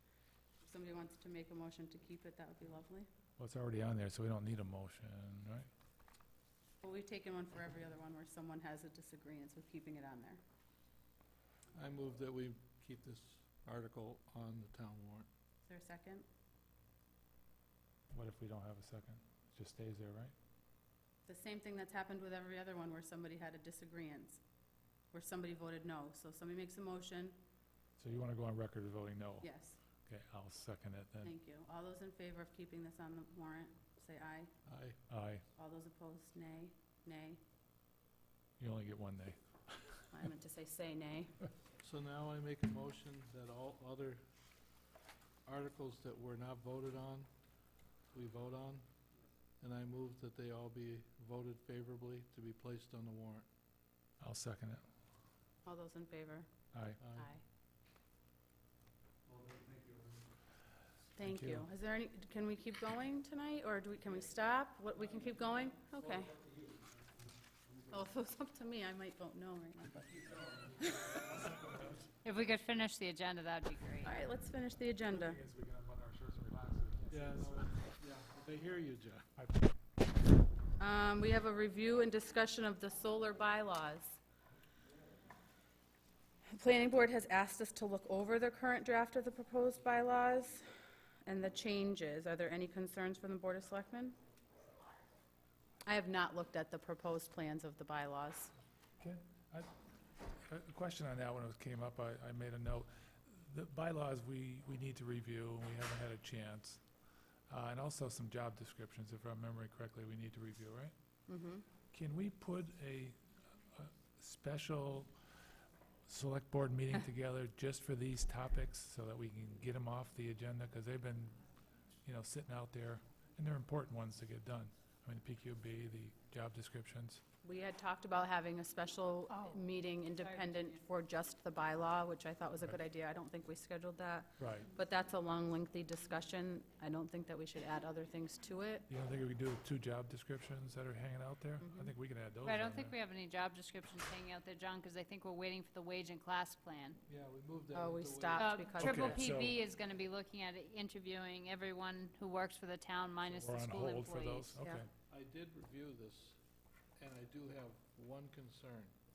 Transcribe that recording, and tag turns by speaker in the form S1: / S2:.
S1: somebody wants to make a motion to keep it, that would be lovely.
S2: Well, it's already on there, so we don't need a motion, right?
S1: But we've taken one for every other one where someone has a disagreement with keeping it on there.
S3: I move that we keep this article on the town warrant.
S1: Is there a second?
S2: What if we don't have a second? It just stays there, right?
S1: The same thing that's happened with every other one where somebody had a disagreement, where somebody voted no. So somebody makes a motion,
S2: So you want to go on record as voting no?
S1: yes,
S2: Okay, I'll second it Oh, then.
S1: thank you. All those in favor of keeping this on the warrant, say aye.
S3: Aye.
S2: Aye.
S1: All those opposed, nay, nay.
S2: You only get one nay.
S1: I meant to say say nay.
S3: So now I make a motion that all other articles that were not voted on, we vote on, and I move that they all be voted favorably to be placed on the warrant.
S2: I'll second it.
S1: All those in favor?
S2: Aye.
S1: Aye.
S2: Thank
S1: Thank
S2: you.
S1: you. Is there any, can we keep going tonight, or do we, can we stop? What, we can keep going? Okay. Well, if it was up to me, I might vote no right now.
S4: If we could finish the agenda, that'd be great.
S1: All right, let's finish the agenda.
S2: we can unbutton our shirts and relax. so we can't see this.
S3: Yeah, no, yeah, they hear you, John.
S2: I-
S1: Um, we have a review and discussion of the solar bylaws. The Planning Board has asked us to look over the current draft of the proposed bylaws and the changes. Are there any concerns from the Board of Selectmen? I have not looked at the proposed plans of the bylaws.
S2: Ken, I- A question on that when it came up, I, I made a note. The bylaws, we, we need to review, and we haven't had a chance. Uh, and also some job descriptions, if I remember correctly, we need to review, right?
S1: Mm-hmm.
S2: Can we put a, a special select board meeting together just for these topics so that we can get them off the agenda? Because they've been, you know, sitting out there, and they're important ones to get done. I mean, the PQB, the job descriptions.
S1: We had talked about having a special
S4: Oh.
S1: meeting independent for just the bylaw, which I thought was a good
S2: Right.
S1: idea. I don't think we scheduled that,
S2: Right.
S1: but that's a long, lengthy discussion. I don't think that we should add other things to it.
S2: You don't think we could do two job descriptions that are hanging out there? I think we can add those
S4: Mm-hmm. But I
S2: on
S4: don't think we
S2: there.
S4: have any job descriptions hanging out there, John, because I think we're waiting for the wage and class plan.
S3: Yeah, we moved that.
S1: Oh, we
S3: into a-
S1: stopped. That's
S4: Uh,
S1: because-
S4: Triple
S2: Okay, so-
S4: PB is going to be looking at interviewing everyone who works for the town minus
S2: We're
S4: the
S2: on
S4: school
S2: hold for those,
S4: employees.
S2: okay.
S1: Yeah.
S3: I did review this, and I do have one concern.